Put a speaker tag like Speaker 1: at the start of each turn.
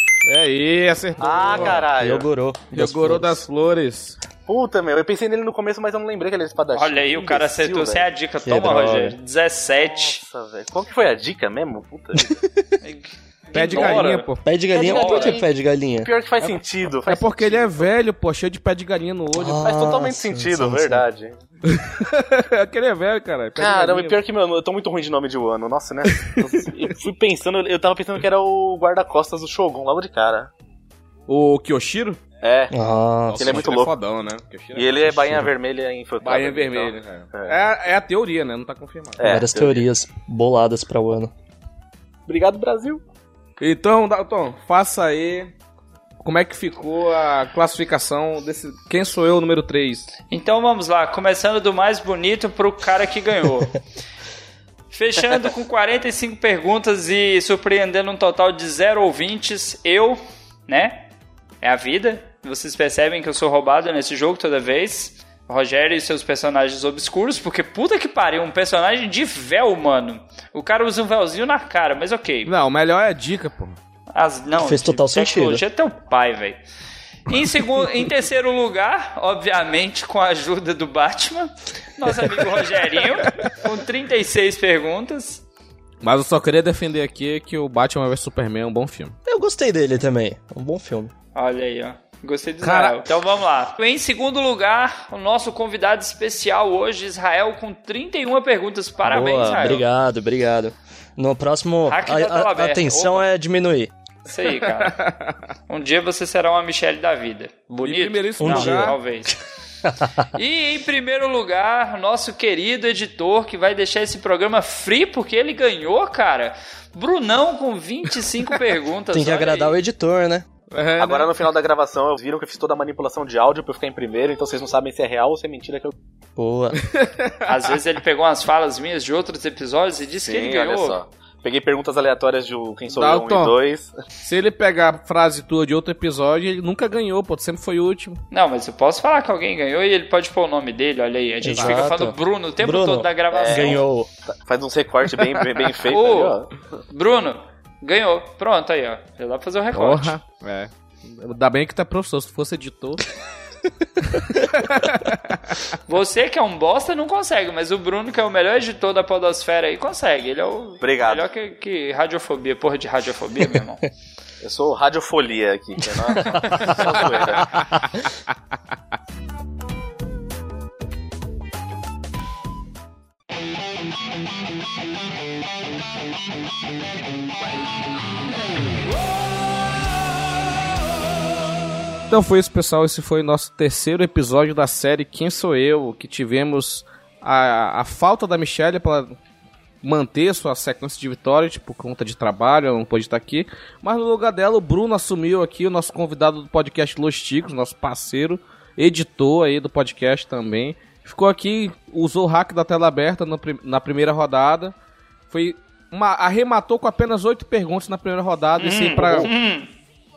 Speaker 1: É aí, acertou.
Speaker 2: Ah, caralho.
Speaker 3: Yogoro.
Speaker 1: Yogoro das flores.
Speaker 2: Puta, meu. Eu pensei nele no começo, mas eu não lembrei que ele era espadachim.
Speaker 4: Olha aí, o
Speaker 2: Que
Speaker 4: cara
Speaker 2: imbecil,
Speaker 4: acertou
Speaker 2: velho.
Speaker 4: sem a dica.
Speaker 3: Que
Speaker 4: Toma,
Speaker 3: droga.
Speaker 4: Rogério. 17.
Speaker 2: Nossa, velho. Qual que foi a dica mesmo? Puta.
Speaker 1: Pé de
Speaker 4: Ignora.
Speaker 1: galinha, pô.
Speaker 3: Pé de galinha?
Speaker 2: Pé de
Speaker 3: Por que é
Speaker 4: galinha.
Speaker 3: pé de galinha?
Speaker 2: Pior que faz sentido.
Speaker 1: É
Speaker 2: Faz
Speaker 1: porque ele é velho, pô, cheio de pé de galinha no olho.
Speaker 3: Ah,
Speaker 2: Faz totalmente
Speaker 3: sim,
Speaker 2: sentido,
Speaker 3: sim, sim.
Speaker 2: verdade.
Speaker 1: Aquele é velho, cara. pé de
Speaker 2: Caramba, e
Speaker 1: galinha.
Speaker 2: pior que, mano, eu tô muito ruim de nome de Wano. Nossa, né? Eu fui pensando, eu tava pensando que era o guarda-costas do Shogun logo de cara.
Speaker 1: O Kyoshiro?
Speaker 2: É.
Speaker 3: Ah,
Speaker 2: Ele é muito louco.
Speaker 1: fodão, né? Kyoshiro né?
Speaker 2: E ele é bainha vermelha infiltrada.
Speaker 1: Bahia
Speaker 2: então.
Speaker 1: Vermelha. cara.
Speaker 2: É.
Speaker 1: É. É, a teoria, né? Não tá confirmado.
Speaker 2: É,
Speaker 3: Ah, várias
Speaker 2: teoria.
Speaker 3: teorias boladas pra o ano.
Speaker 2: Obrigado, Brasil.
Speaker 1: Então, Dalton, faça aí como é que ficou a classificação desse Quem Sou Eu número 3.
Speaker 4: Então vamos lá, começando do mais bonito pro cara que ganhou. Fechando com 45 perguntas e surpreendendo um total de zero ouvintes, eu, né? É a vida. Vocês percebem que eu sou roubado nesse jogo toda vez. Rogério e seus personagens obscuros, porque puta que pariu, um personagem de véu, mano. O cara usa um véuzinho na cara, mas ok.
Speaker 1: Não, o melhor é a dica, pô.
Speaker 4: As, não,
Speaker 3: Fez
Speaker 4: de
Speaker 3: total
Speaker 4: Tecnologia é teu pai, velho. Em, segundo, em terceiro lugar, obviamente, com a ajuda do Batman, nosso amigo Rogerinho, com 36 perguntas.
Speaker 1: Mas eu só queria defender aqui que o Batman vs Superman é um bom filme.
Speaker 3: Eu gostei dele também. É um bom filme.
Speaker 4: Olha aí, ó. Gostei do
Speaker 1: Cara-
Speaker 4: Israel. Então vamos lá. Em segundo lugar, o nosso convidado especial hoje, Israel, com 31 perguntas. Parabéns,
Speaker 3: Boa,
Speaker 4: Israel.
Speaker 3: obrigado, obrigado. No próximo, a,
Speaker 4: Hack da tela
Speaker 3: a- a
Speaker 4: aberta.
Speaker 3: atenção
Speaker 4: Opa.
Speaker 3: é diminuir.
Speaker 4: Isso aí, cara. Um dia você será uma Michelle da vida. Bonito?
Speaker 1: Em primeiríssimo
Speaker 3: Um
Speaker 4: Não,
Speaker 1: lugar-
Speaker 4: talvez. e em primeiro lugar, nosso querido editor que vai deixar esse programa free porque ele ganhou, cara. Brunão com 25 perguntas.
Speaker 3: Tem que
Speaker 4: olha
Speaker 3: agradar
Speaker 4: aí.
Speaker 3: o editor, né?
Speaker 1: É,
Speaker 2: Agora
Speaker 1: né?
Speaker 2: no final da gravação, eu viram que eu fiz toda a manipulação de áudio pra eu ficar em primeiro, então vocês não sabem se é real ou se é mentira que eu.
Speaker 3: Boa.
Speaker 4: Às vezes ele pegou umas falas minhas de outros episódios e disse que ele ganhou.
Speaker 2: olha só. Peguei perguntas aleatórias de o Quem Sou Eu 1
Speaker 1: Dalton.
Speaker 2: e 2.
Speaker 1: se ele pegar a frase tua de outro episódio, ele nunca ganhou, pô. Sempre foi o último.
Speaker 4: Não, mas eu posso falar que alguém ganhou e ele pode pôr o nome dele, olha aí. A gente
Speaker 3: Exato.
Speaker 4: fica falando Bruno o tempo
Speaker 3: Bruno,
Speaker 4: todo da gravação.
Speaker 3: Ganhou.
Speaker 2: Faz uns recortes bem, bem, bem feitos
Speaker 4: Ô.
Speaker 2: ali, ó.
Speaker 4: Bruno, ganhou. Pronto, aí, ó. Já dá pra fazer o recorte.
Speaker 1: Porra. É. Ainda bem que tá professor. Se fosse editor.
Speaker 4: Você que é um bosta não consegue, mas o Bruno, que é o melhor editor da Podosfera aí, consegue. Ele é o
Speaker 2: Obrigado.
Speaker 4: melhor que, que radiofobia, porra de radiofobia, meu irmão.
Speaker 2: Eu sou radiofolia aqui. que é na- só zoeira.
Speaker 1: Então foi isso, pessoal. Esse foi o nosso terceiro episódio da série Quem Sou Eu, que tivemos a, a falta da Michelle para manter sua sequência de vitórias, tipo, por conta de trabalho, ela não pôde estar aqui. Mas no lugar dela, o Bruno assumiu aqui, o nosso convidado do podcast Los Ticos, nosso parceiro, editor aí do podcast também. Ficou aqui, usou o hack da tela aberta no prim- na primeira rodada. Foi uma, arrematou com apenas oito perguntas na primeira rodada. e sem pra...